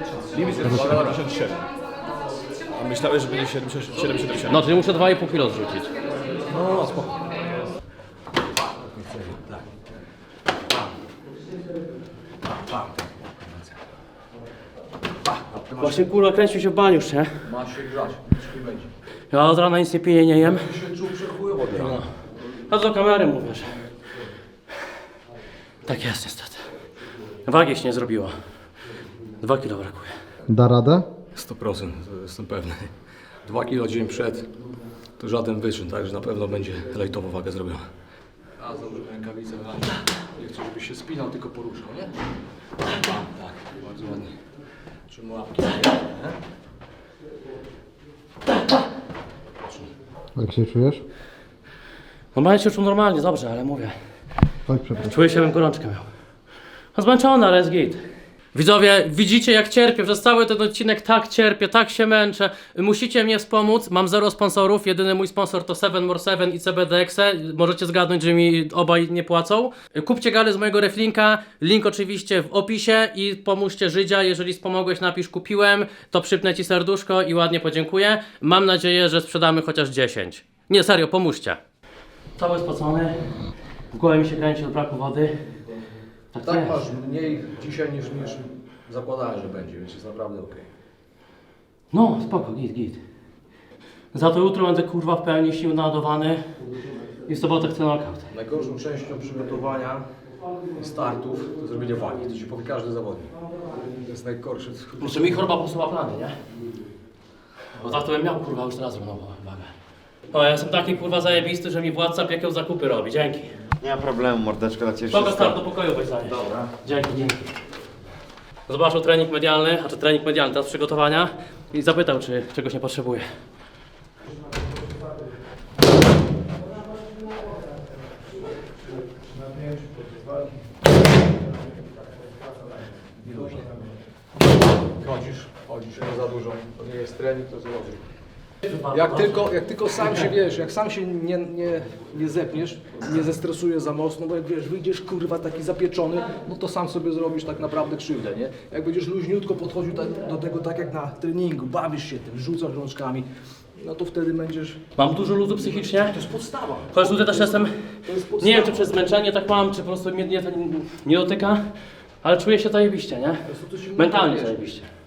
Limit jest 77. A myślałeś, że będzie 77, 77. No, czyli muszę 2,5 kg zrzucić. No, spoko. Właśnie kurwa kręcił się w baniu już, nie? Masz się grzać, nie będzie. Ja od rana nic nie piję, nie jem. się czuł przechujowo od rana. A do kamery mówisz. Tak jest niestety. Wagi się nie zrobiło. 2 kg brakuje. Da radę? 100% to jestem pewny. Dwa kilo dzień przed to żaden wyczyn, także na pewno będzie lejtową wagę zrobiona. A założyłem rękawice, nie chcę, żebyś się spinał, tylko poruszał, nie? Tak, tak, bardzo ładnie. Trzymaj łapki. Jak się czujesz? Normalnie się czuł normalnie, dobrze, ale mówię. Tak, przepraszam. Czuję się, bym gorączkę miał. No zmęczony, ale jest git. Widzowie, widzicie jak cierpię, przez cały ten odcinek tak cierpię, tak się męczę. Musicie mnie wspomóc, mam zero sponsorów, jedyny mój sponsor to 7 more 7 i CBDX-e. Możecie zgadnąć, że mi obaj nie płacą. Kupcie gale z mojego reflinka, link oczywiście w opisie i pomóżcie Żydzia, jeżeli wspomogłeś napisz kupiłem, to przypnę Ci serduszko i ładnie podziękuję. Mam nadzieję, że sprzedamy chociaż 10. Nie, serio, pomóżcie. Cały spocony, w głowie mi się kręci od braku wody. Tak, Tak masz mniej dzisiaj niż, niż zakładałem, że będzie, więc jest naprawdę ok. No, spoko, git, git. Za to jutro będę kurwa w pełni sił naładowany i w sobotę chcę knockout. Najgorszą częścią przygotowania i startów to zrobienie wagi. To ci powie każdy zawodnik. To jest najgorsze. Muszę mi choroba posuwa plany, nie? Bo tak to bym miał kurwa już teraz równą wagę. O, ja jestem taki kurwa zajebisty, że mi władca piekieł zakupy robi, dzięki. Nie ma problemu, mordeczka dla Ciebie wszystko. start do pokoju weź zanieść. Dobra. Dzięki, dzięki. Zobaczył trening medialny, a czy trening medialny teraz przygotowania i zapytał, czy czegoś nie potrzebuje. Chodzisz, chodzisz, nie za dużo. To nie jest trening, to jest. Jak tylko, jak tylko sam się wiesz, jak sam się nie, nie, nie zepniesz, nie zestresujesz za mocno, bo jak wiesz, wyjdziesz kurwa taki zapieczony, no to sam sobie zrobisz tak naprawdę krzywdę, nie? Jak będziesz luźniutko podchodził tak, do tego tak jak na treningu, bawisz się tym, rzucasz rączkami, no to wtedy będziesz. Mam dużo luzu psychicznie. To jest podstawa. Chociaż tutaj też jestem, To jest podstawa. nie wiem czy przez zmęczenie tak mam, czy po prostu mnie nie, nie dotyka, ale czuję się zajebiście, nie? to się Mentalnie wiesz. zajebiście.